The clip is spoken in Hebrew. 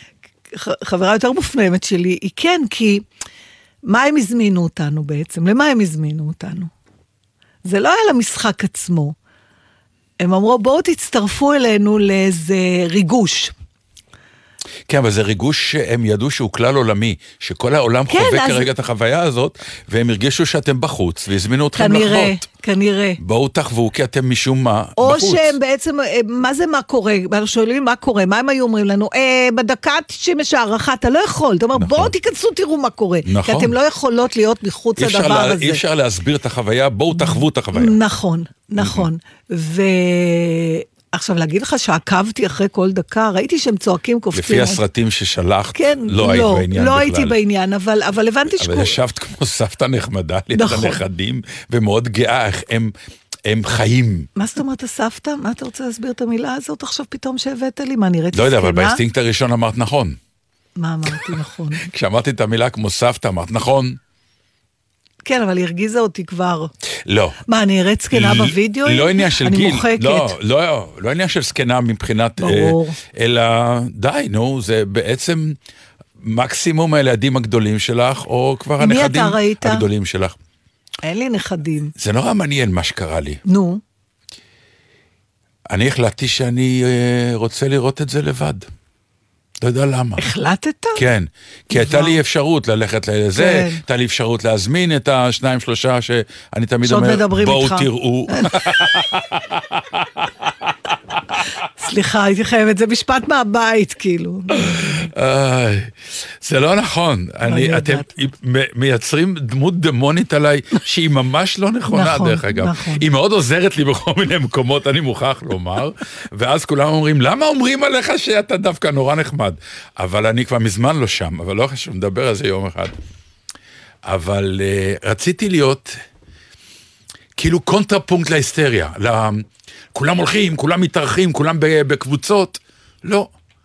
חברה יותר מופנמת שלי, היא כן, כי מה הם הזמינו אותנו בעצם? למה הם הזמינו אותנו? זה לא היה למשחק עצמו. הם אמרו, בואו תצטרפו אלינו לאיזה ריגוש. כן, אבל זה ריגוש שהם ידעו שהוא כלל עולמי, שכל העולם כן, חווה אז- כרגע את החוויה הזאת, והם הרגישו שאתם בחוץ, והזמינו אתכם כנראה, לחוות. כנראה. בואו תחוו, כי אתם משום מה או בחוץ. שהם בעצם, אה, מה זה מה קורה? אנחנו שואלים מה קורה, מה הם היו אומרים לנו? אה, בדקה ה-90 יש הערכה, אתה לא יכול. אתה אומר, נכון. בואו תיכנסו, תראו מה קורה. נכון. כי אתם לא יכולות להיות מחוץ לדבר לה- הזה. אי אפשר להסביר את החוויה, בואו תחוו את החוויה. נכון, נכון. ועכשיו, להגיד לך שעקבתי אחרי כל דקה, ראיתי שהם צועקים, קופצים. לפי הסרטים ששלחת, כן, לא היית בעניין לא בכלל. הייתי בעניין, אבל, אבל הבנתי אבל שקורה. ישבת כמו סבתא נחמדה ליד נכון. הנכדים, ומאוד גאה איך הם, הם חיים. מה זאת אומרת הסבתא? מה אתה רוצה להסביר את המילה הזאת עכשיו פתאום שהבאת לי? מה, נראית לא יודע, אבל זקנה? באינסטינקט הראשון אמרת נכון. מה אמרתי נכון? כשאמרתי את המילה כמו סבתא, אמרת נכון. כן, אבל היא הרגיזה אותי כבר. לא. מה, אני אראה זקנה ל- בווידאו? לא עניין של אני גיל, מוחקת. לא, לא, לא עניין של זקנה מבחינת, אה, ברור. אלא די, נו, זה בעצם מקסימום הילדים הגדולים שלך, או כבר הנכדים ראית? הגדולים שלך. אין לי נכדים. זה נורא מעניין מה שקרה לי. נו, אני החלטתי שאני אה, רוצה לראות את זה לבד. לא יודע למה. החלטת? כן, כי הייתה לי אפשרות ללכת לזה, כן. הייתה לי אפשרות להזמין את השניים שלושה שאני תמיד אומר, בואו איתך." תראו. סליחה, הייתי חייבת, זה משפט מהבית, כאילו. זה לא נכון. אני, אתם מייצרים דמות דמונית עליי שהיא ממש לא נכונה, נכון, דרך אגב. נכון. היא מאוד עוזרת לי בכל מיני מקומות, אני מוכרח לומר, ואז כולם אומרים, למה אומרים עליך שאתה דווקא נורא נחמד? אבל אני כבר מזמן לא שם, אבל לא חשוב, נדבר על זה יום אחד. אבל uh, רציתי להיות כאילו קונטרפונקט להיסטריה. ל... כולם הולכים, כולם מתארחים, כולם בקבוצות. לא.